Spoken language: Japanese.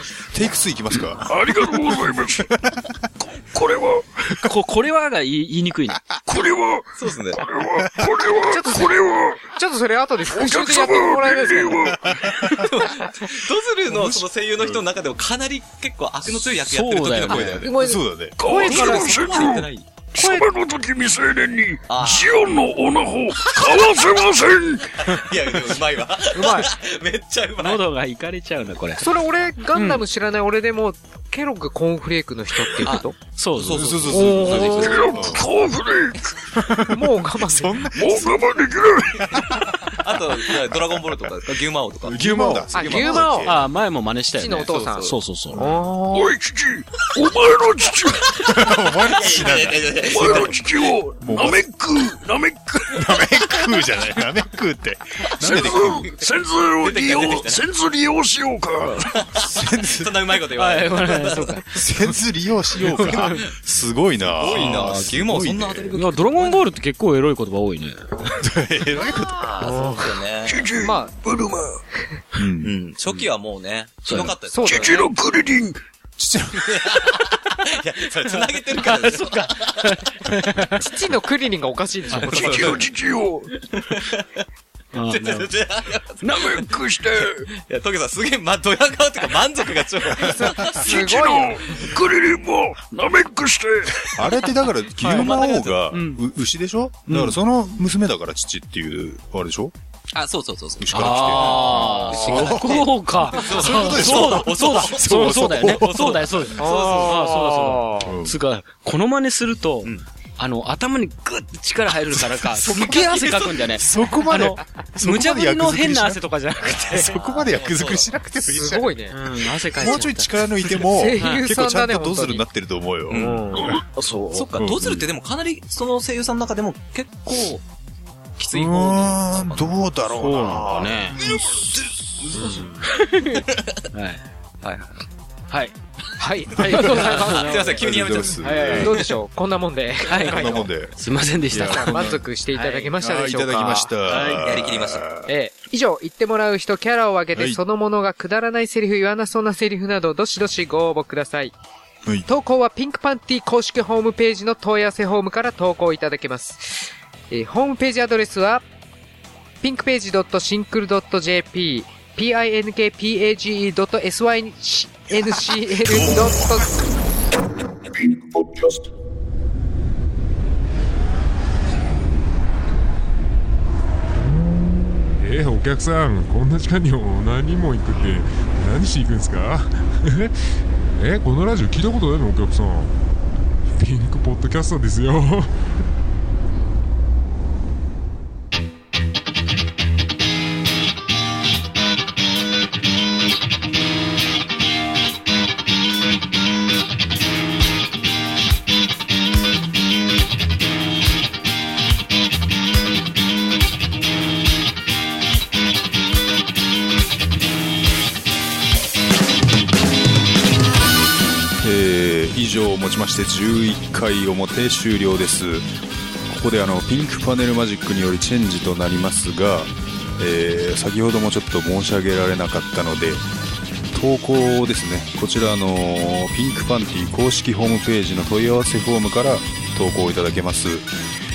テイク2いきますか。ありがとうございます。こ、これは、こ、これはが言い言いにくいな。これは、そうですね。これは、これは、これは、ちょっとそれ後でお復習客で様やってもらえな年いですかね齢は、ドズルのその声優の人の中でもかなり結構悪の強い役やってる時の声だよね。ごめんそうだね。かわせまそせんこまで言ってなぞ。い。貴様の時未成年に、ジオンのオナホ、かわせません。いや、でもうまいわ。うまい。 めっちゃうまい。 喉がいかれちゃうな、これ。それ俺、ガンダム知らない俺でも、ケロッグコーンフレークの人っていうこそうそう。そうそうそう。おケロッグコーンフレーク、ともう我慢そんな。もう我慢できない。あと、ドラゴンボールとか、牛魔王とか。牛魔王だ。あ、牛魔王。ああ、前も真似したよね。父のお父さんそうそうそうそう。おーおい、父、お前の父、お前の父を、ナメック、ナメック、ナメックじゃない。ナメックって。先祖、先祖を利用、先祖利用しようか。 そんなうまいこと言わない。そう か。せず利用しようか。すごいな。すごいな。牛魔王そんなアドリブ。ドラゴンボールって結構エロい言葉多いね。えらいこと。ああ、そうですよね。父、まブルマ、うん。うん。初期はもうね、ひどかったです。そうだ父よのね。クリリン、いや、それ繋げてるから ですよ。父のクリリンがおかしいでしょ、これ父の父を、あ全然全然ナメックして、いや、トゲさんすげえ、ま、ドヤ顔っていうか満足がちょっす父ごいよ。のクリリンも、ナメックして、あれってだから、牛魔王がんう牛でしょだからその娘だから父っていう、あれでしょ あ、そうそうそうそう。牛あから来ああ、そうか。そういうことでしょそうだ、そうだ、そうそうだよねそう。そうだよ、そうだよ。そうだそうだそうだそうだ。あーうんつうか、この真似すると、あの、頭にグッて力入るからか、すげえ汗かくんだよね。そこあまでの、、無茶ぶりの変な汗とかじゃなくて。 そこまで役作りしなくてもいいじすゃん。ごいね。うん、汗かいちゃもうちょい力抜いても、声優結さ構んちゃだんね、とド本ズ当ルにな。にってると思うよ。そう。そっか、うんドズルってでもかなり、その声優さんの中でも結構、きつうい方ーん、どうだろうな。そうね。ははい。い。ははい。い。は。はいい。すいあまりがとうございません。す。急にやめちゃったすはいはいどうでしょ うこんなもんで。はい。こんなもんで。すいませんでした。満足していただけましたあでいしょたうかだきました。はいやりきりました。ええ、以上、言ってもらう人、キャラを分けて、はいそのものがくだらないセリフ、言わなそうなセリフなど、どしどしご応募ください。はい投稿はピンクパンティ公式ホームページの問い合わせフォームから投稿いただけます。えーホームページアドレスは、pinkpage.syncl.jp、pinkpage.syncl.jp ピンクポッキャスト。えーお客さんこんな時間に何も行くって何しに行くんですか えこのラジオ聞いたことないのお客さんピンクポッドキャストですよえー以上をもちまして11回表終了ですここであのピンクパネルマジックによりチェンジとなりますが、えー先ほどもちょっと申し上げられなかったので、投稿ですねこちらあのピンクパンティ公式ホームページの問い合わせフォームから投稿いただけます